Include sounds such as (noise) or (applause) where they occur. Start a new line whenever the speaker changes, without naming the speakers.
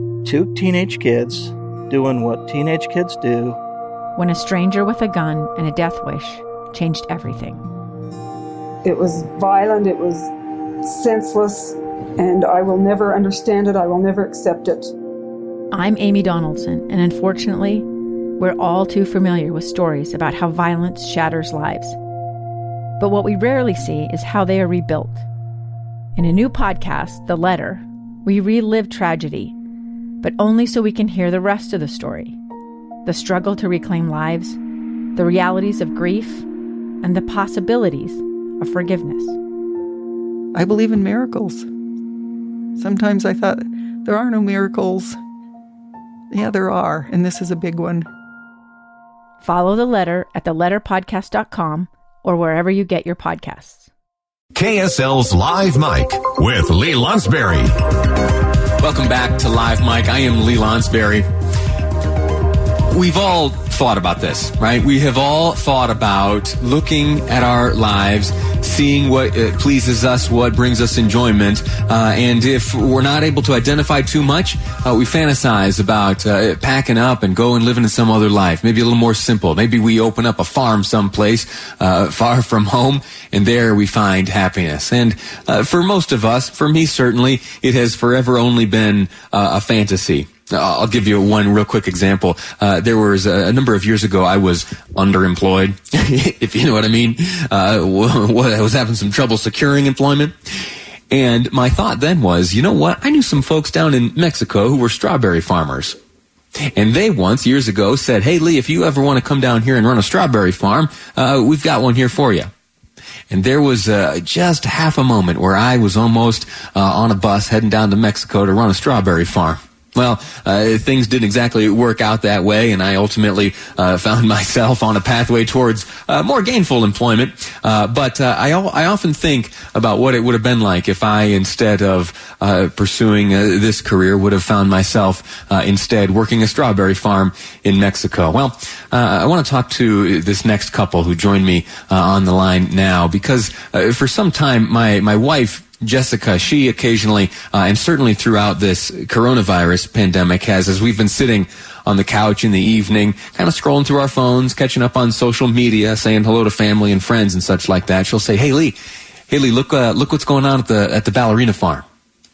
Two teenage kids doing what teenage kids do.
When a stranger with a gun and a death wish changed everything.
It was violent, it was senseless, and I will never understand it. I will never accept it.
I'm Amy Donaldson, and unfortunately, we're all too familiar with stories about how violence shatters lives. But what we rarely see is how they are rebuilt. In a new podcast, The Letter, we relive tragedy, but only so we can hear the rest of the story the struggle to reclaim lives, the realities of grief, and the possibilities of forgiveness.
I believe in miracles. Sometimes I thought, there are no miracles. Yeah, there are, and this is a big one.
Follow the letter at theletterpodcast.com or wherever you get your podcasts.
KSL's Live Mic with Lee Lonsberry.
Welcome back to Live Mic. I am Lee Lonsberry. We've all thought about this, right? We have all thought about looking at our lives, seeing what uh, pleases us, what brings us enjoyment, uh, and if we're not able to identify too much, uh, we fantasize about uh, packing up and going living in some other life, maybe a little more simple. Maybe we open up a farm someplace uh, far (laughs) from home, and there we find happiness. And uh, for most of us, for me certainly, it has forever only been a fantasy. I'll give you one real quick example. Uh, there was a, a, number of years ago, I was underemployed, (laughs) if you know what I mean. Uh, (laughs) I was having some trouble securing employment. And my thought then was, you know what? I knew some folks down in Mexico who were strawberry farmers. And they once, years ago, said, hey, Lee, if you ever want to come down here and run a strawberry farm, uh, we've got one here for you. And there was uh, just half a moment where I was almost uh, on a bus heading down to Mexico to run a strawberry farm. Well, uh, things didn't exactly work out that way, and I ultimately uh, found (laughs) myself on a pathway towards uh, more gainful employment. Uh, but uh, I, I often think about what it would have been like if I, instead of uh, pursuing this career, would have found myself instead working a strawberry farm in Mexico. Well, I want to talk to this next couple who joined me on the line now because for some time my my wife Jessica, she occasionally, uh, and certainly throughout this coronavirus pandemic has, as we've been sitting on the couch in the evening, kind of scrolling through our phones, catching up on social media, saying hello to family and friends and such like that. She'll say, "Hey Lee, hey Lee, look, uh, look what's going on at the at the ballerina farm."